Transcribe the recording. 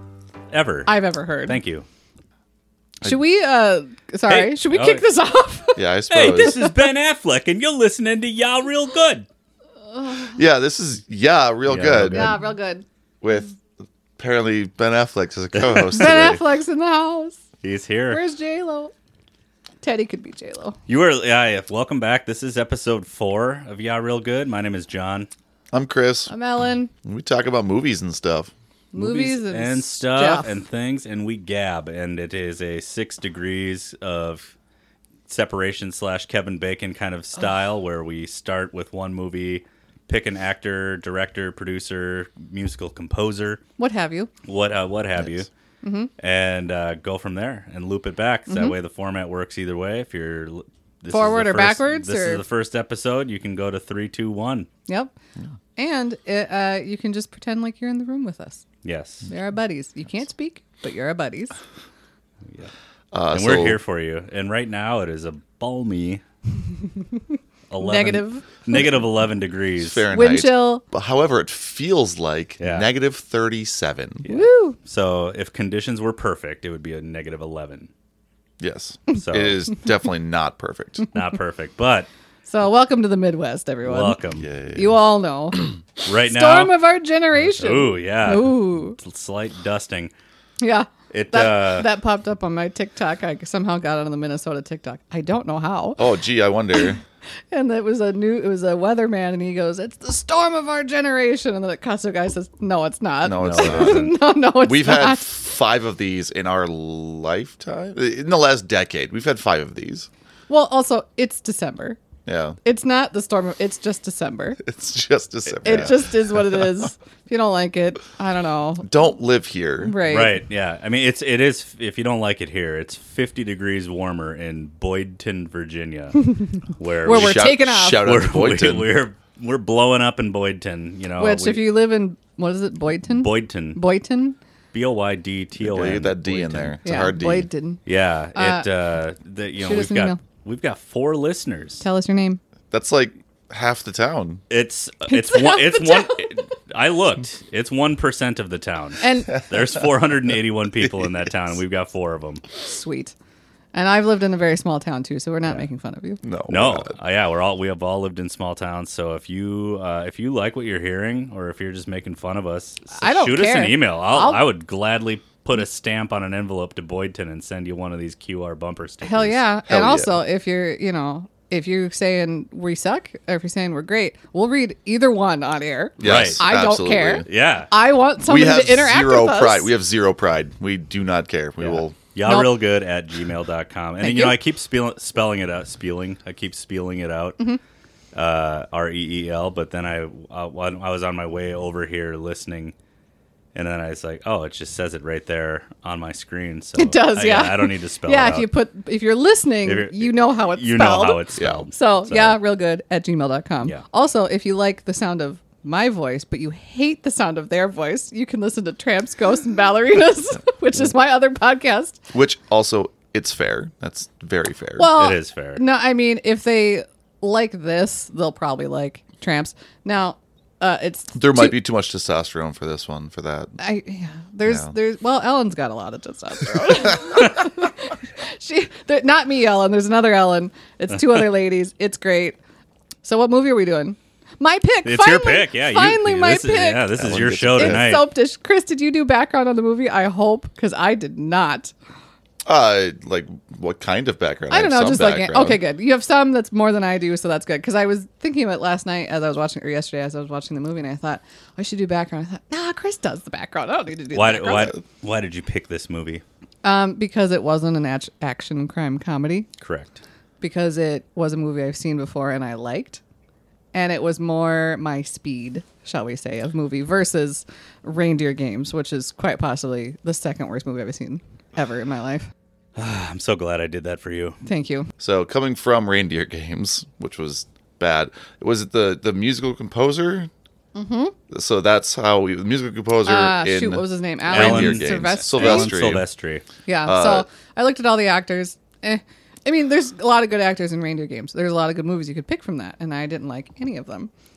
Ever. I've ever heard. Thank you. Should we? uh Sorry, Hey. should we Oh, kick yeah. this off? Yeah, I Hey, suppose. this is Ben Affleck, and you're listening to Y'all Real Good. yeah, this is yeah, real Yeah, good. yeah, real good. With apparently Ben Affleck as a co-host Ben today. Affleck's in the house. He's here. Where's J Lo? Teddy could be J Lo. you are, yeah, yeah, welcome back. This is episode four of Y'all Real Good. My name is John. I'm Chris. I'm Ellen. We talk about movies and stuff. Movies, and, stuff Jeff. and things, and we gab, and it is a six degrees of separation slash Kevin Bacon kind of style where we start with one movie, pick an actor, director, producer, musical composer, what have you? what uh, what have you, Mm-hmm. and uh, go from there and loop it back. So That way the format works either way. If you're l- this is Forward the or first- backwards, this or- is the first episode. You can go to three, two, one. Yep. And it, uh, you can just pretend like you're in the room with us. Yes, They're our buddies. You can't speak, but you're our buddies. Uh, and we're so- here for you. And right now it is a balmy 11, Negative. negative eleven degrees. Fahrenheit. Wind chill. But however, it feels like Yeah. negative 37. Woo! So if conditions were perfect, it would be a negative eleven. Yes. So- It is definitely not perfect. Not perfect, but So welcome to the Midwest, everyone. welcome Yay. You all know right storm now. of our generation. Ooh, yeah, Ooh. slight dusting. yeah. It That, uh, that popped up on my TikTok. I somehow got it on the Minnesota TikTok. I don't know how. oh, gee, I wonder. And it was a new. It was a weatherman, and he goes, "It's the storm of our generation." And the Costco guy says, "No, it's not. No, it's No, not. it isn't. no, no, it's We've not. had five of these in our lifetime. In the last decade, we've had five of these. Well, also, it's December. Yeah. It's not the storm. Of, it's just December. It's just a separate. It just is what it is. if you don't like it, I don't know. Don't live here. Right. right. Yeah, I mean it's it is. If you don't like it here, it's fifty degrees warmer in Boydton, Virginia, where Where we- we're taking off. Shout out we're, to Boynton. We, are we're blowing up in Boydton. You Oh, know, Which, we- if you live in what is it, Boyton? Boydton, Boyton. B o y d t o Yeah, n. get that D in there. It's a hard D. Boyton. Yeah, it uh, the, you know shoot us we've an got email. we've got four listeners. Tell us your name. That's like half the town. it's it's half one it's the one. it- I looked. It's one percent of the town. And There's 481 people in that town, and we've got four of them. sweet. And I've lived in a very small town too, so we're not making fun of you. No. No, God. uh, yeah, we're all we have all lived in small towns. So if you uh, if you like what you're hearing, or if you're just making fun of us, s- I don't shoot us care. an email. I'll, I'll- I would gladly put a stamp on an envelope to Boydton and send you one of these QR bumper stickers. Hell yeah. Hell and yeah. also, if you're, you know, if you're saying we suck or if you're saying we're great, we'll read either one on air. Yes, I don't absolutely. care. yeah, I want We somebody have to interact zero with us. pride. We have zero pride. We do not care. We Yeah. will. Y'all Nope. real good at gmail.com. And Thank you, know, you. I keep spell- spelling it out, spelling. I keep spelling it out. Mm-hmm. Uh, R E E L. But then I, uh, when I was on my way over here listening, and then I was like, oh, it just says it right there on my screen. So It does, I- yeah. I don't need to spell yeah, it if you put, if you're listening, If you're- you know how it's you spelled. know how it's Yeah. spelled. So, yeah, real good at gmail.com. Yeah. Also, if you like the sound of my voice, but you hate the sound of their voice, you can listen to Tramps, Ghosts, and Ballerinas, which is my other podcast. Which also, it's fair. That's very fair. Well, It is fair. No, I mean, if they like this, they'll probably like Tramps. Now, uh, it's there too- might be too much testosterone for this one. For that, I yeah, there's Yeah. there's well, Ellen's got a lot of testosterone. she there, not me, Ellen. There's another Ellen. It's two other ladies. It's great. So what movie are we doing? My pick. It's your finally. pick. Yeah. you- finally my this pick. Is, yeah, this is Ellen your gets show a pick. tonight. it's soap dish. Chris, did you do background on the movie? I hope because I did not. uh, like what kind of background? I don't know, have just some like background. okay, good. You have some that's more than I do, so that's good. Because I was thinking about it last night as I was watching, or yesterday as I was watching the movie, and I thought I should do background. I thought, nah, Chris does the background. I don't need to do why, the did- background. why, why did you pick this movie? Um, because it wasn't an act- action crime comedy. Correct. Because it was a movie I've seen before and I liked, and it was more my speed, shall we say, of movie versus Reindeer Games, which is quite possibly the second worst movie I've ever seen ever in my life. I'm so glad I did that for you. Thank you. So coming from Reindeer Games, which was bad, was it the the musical composer? Mm-hmm. So that's how we, the musical composer Uh, in shoot, what was his name? Reindeer Alan Games. Silvestri. Alan Silvestri. Silvestri. Yeah. so I looked at all the actors. Eh. I mean, there's a lot of good actors in reindeer games. There's a lot of good movies you could pick from that, and I didn't like any of them.